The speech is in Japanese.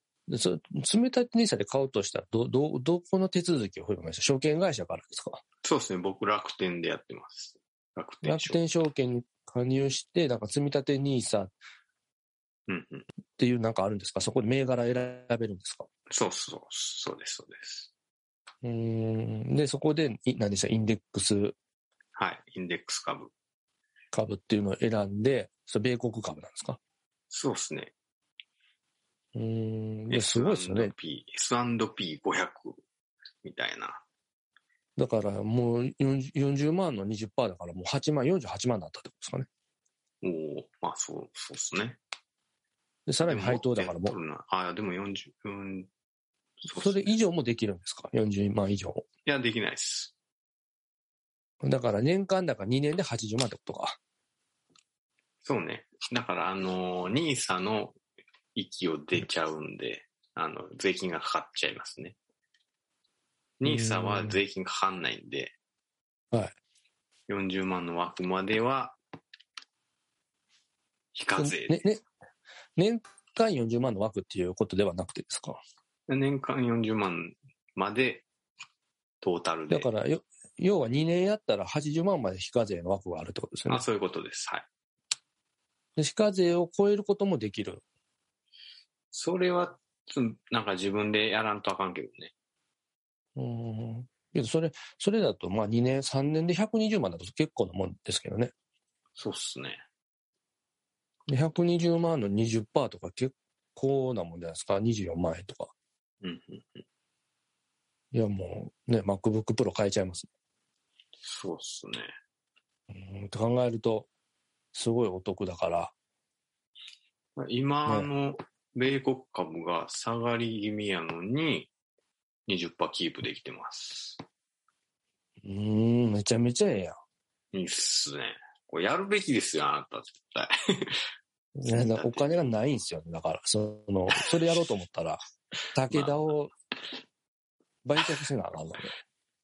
い。でそ積み立て NISA で買おうとしたら、ど、ど、どこの手続きを踏みました証券会社からですかそうですね、僕楽天でやってます。楽天楽証天証券に加入して、なんか積み立て NISA っうんうん。ていうなんかあるんですかそこで銘柄選べるんですかそうそう、そうです、そうです。うーん。で、そこで、い何でしたインデックスはい、インデックス株。株っていうのを選んで、それ米国株なんですかそうですね。うーん。いや、すごいですよね。 S&P S&P500 みたいな。だからもう40 40万の20%だからもう8万、48万だったってことですかね。おおまあそう、そうですね。で、さらに配当だからもう、う。ああ、でも40、うん、そうっすそれ以上もできるんですか ?40 万以上。いや、できないです。だから年間だから2年で80万ってことか。そうね。だから、あのー、ニーサの域を出ちゃうんで、あの、税金がかかっちゃいますね。ニーサは税金かかんないんで、はい。 40万の枠までは、非課税でね、ね、年間40万の枠っていうことではなくてですか。年間40万まで、トータルで。だからよ、要は2年やったら80万まで非課税の枠があるってことですよあ、ね。そういうことです。はい。で非課税を超えることもできる。それは、つなんか自分でやらんとあかんけどね。うーん。けどそれ、それだとまあ2年、3年で120万だと結構なもんですけどね。そうっすね。で120万の20%とか結構なもんじゃないですか。24万円とか。うんうん。いや、もうね、MacBook Pro 買えちゃいます。そうっすね。うんって考えると、すごいお得だから。今の米国株が下がり気味やのに、20%キープできてます。うーん、めちゃめちゃええやんいいっすね。これやるべきですよ、あなた絶対。いや。だからお金がないんですよね。だから、その、それやろうと思ったら、武田を売却せなあかんのね。